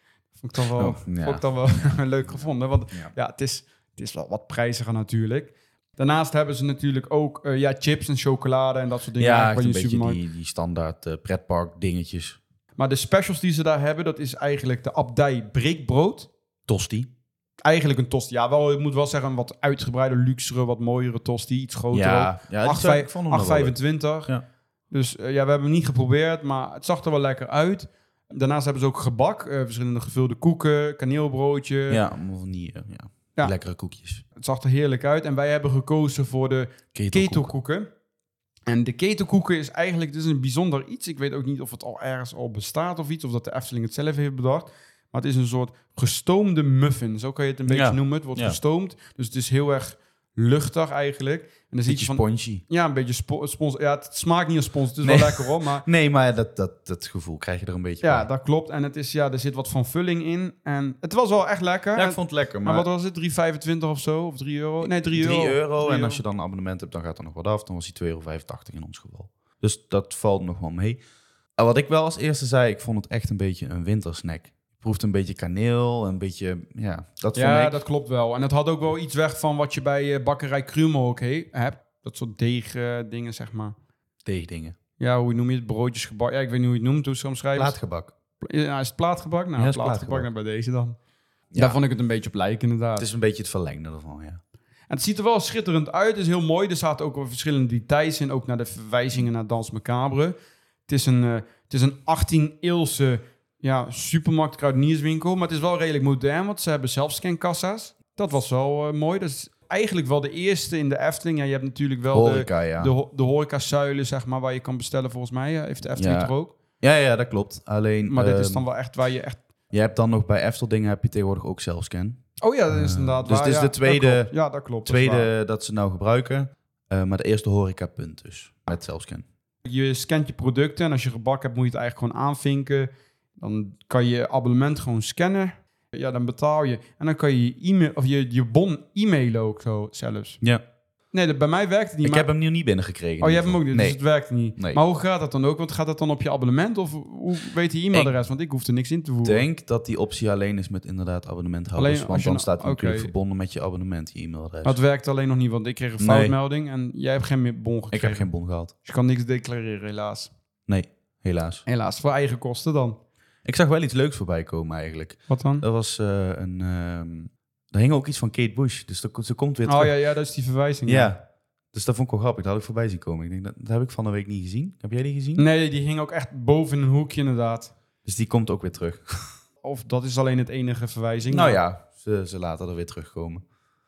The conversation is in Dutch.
Vond ik dan wel, Oh, ja. vond ik dan wel leuk gevonden. Want ja, Ja. het, is, het is wel wat prijziger natuurlijk. Daarnaast hebben ze natuurlijk ook eh, ja, chips en chocolade en dat soort dingen. Ja, echt eigenlijk een bij je beetje supermarkt. die, die standaard eh, pretpark dingetjes. Maar de specials die ze daar hebben, dat is eigenlijk de abdij breekbrood. Tosti. Eigenlijk een tosti. Ja, wel, ik moet wel zeggen, een wat uitgebreide, luxere, wat mooiere tosti. Iets groter ook. Ja, ja die zou- ik vond hem nog wel leuk. 8,25. Ja. Dus eh, ja, we hebben hem niet geprobeerd, maar het zag er wel lekker uit. Daarnaast hebben ze ook gebak, eh, verschillende gevulde koeken, kaneelbroodje. Ja, allemaal van die eh, ja. Ja. lekkere koekjes. Het zag er heerlijk uit. En wij hebben gekozen voor de Ketelkoek. ketelkoeken. En de ketelkoeken is eigenlijk dus een bijzonder iets. Ik weet ook niet of het al ergens al bestaat of iets, of dat de Efteling het zelf heeft bedacht. Maar het is een soort gestoomde muffin. Zo kan je het een beetje Ja. noemen. Het wordt Ja. gestoomd, dus het is heel erg luchtig eigenlijk. En dan zit je Beetje van... spongy. Ja, een beetje spo- spons. Ja, het smaakt niet als spons. Het is Nee. wel lekker hoor, maar Nee, maar dat, dat, dat gevoel krijg je er een beetje ja, bij. dat klopt. En het is, ja, er zit wat van vulling in. En het was wel echt lekker. Ja, En- ik vond het lekker, maar maar, wat was het? 3,25 of zo? Of 3 euro? Nee, 3 3 euro. euro. 3 En als je dan een abonnement hebt, dan gaat er nog wat af. Dan was die 2,85 euro in ons geval. Dus dat valt nog wel mee. En wat ik wel als eerste zei, ik vond het echt een beetje een wintersnack. Je proeft een beetje kaneel, een beetje, ja, dat vond Ja, ik. dat klopt wel. En het had ook wel iets weg van wat je bij eh, bakkerij Krummel ook he- hebt. Dat soort deeg eh, dingen, zeg maar. Deegdingen. Ja, hoe noem je het? Broodjes gebak. Ja, ik weet niet hoe je het noemt, hoe ze het omschrijven. Plaatgebak. Ja, is het plaatgebak? Nou, Ja, is plaatgebak, plaatgebak. nou, bij deze dan. Ja. Daar vond ik het een beetje op lijken, inderdaad. Het is een beetje het verlengde ervan, ja. En het ziet er wel schitterend uit. Het is heel mooi. Er zaten ook wel verschillende details in. Ook naar de verwijzingen naar Dans Macabre. Het is een, eh, het is een 18-eeuwse ja, supermarkt kruidenierswinkel. Maar het is wel redelijk modern, want ze hebben zelf scankassa's. Dat was wel eh, mooi. Dat is eigenlijk wel de eerste in de Efteling. Ja, je hebt natuurlijk wel de, Horeca, ja. de, ho- de horeca-zuilen, zeg maar, waar je kan bestellen volgens mij. Ja, heeft de Efteling Ja. er ook. ja. Ja, dat klopt. Alleen, Maar dit is ehm, dan wel echt waar je echt... je hebt dan nog bij Efteldingen heb je tegenwoordig ook zelfscan. Oh ja, dat is eh, inderdaad dus waar. dit is ja, de tweede- dat klopt. ja, dat klopt. dat is waar. Tweede dat ze nou gebruiken, eh, maar de eerste horecapunt dus, met zelfscan. Je scant je producten en als je gebak hebt, moet je het eigenlijk gewoon aanvinken. Dan kan je je abonnement gewoon scannen. Ja, dan betaal je. En dan kan je je, e-mail, of je, je bon e-mailen ook zo zelfs. Ja. Nee, dat, bij mij werkt het niet. ik maar- heb hem nu niet binnengekregen. oh, je in hebt ieder hem ook geval. niet, dus Nee, het werkt niet. Nee. Maar hoe gaat dat dan ook? Want gaat dat dan op je abonnement of hoe weet je e-mailadres? Want ik hoef er niks in te Ik voeren. denk dat die optie alleen is met inderdaad abonnementhouders. Alleen als want je dan nou- staat hij natuurlijk oké. verbonden met je abonnement, je e-mailadres. Maar het werkt alleen nog niet, want ik kreeg een Nee. foutmelding en jij hebt geen meer bon gekregen. Ik heb geen bon gehad. Dus je kan niks declareren, helaas. Nee, helaas. Helaas, voor eigen kosten dan. Ik zag wel iets leuks voorbij komen eigenlijk. Wat dan? Dat was eh, een... ehm er hing ook iets van Kate Bush, dus dat, ze komt weer terug. Oh ja, ja, dat is die verwijzing. Ja. Dus dat vond ik wel grappig. Dat had ik voorbij zien komen. Ik denk, dat, dat heb ik van de week niet gezien. Heb jij die gezien? Nee, die ging ook echt boven een hoekje inderdaad. Dus die komt ook weer terug. Of dat is alleen het enige verwijzing. Nou ja, ze, ze laten er weer terugkomen.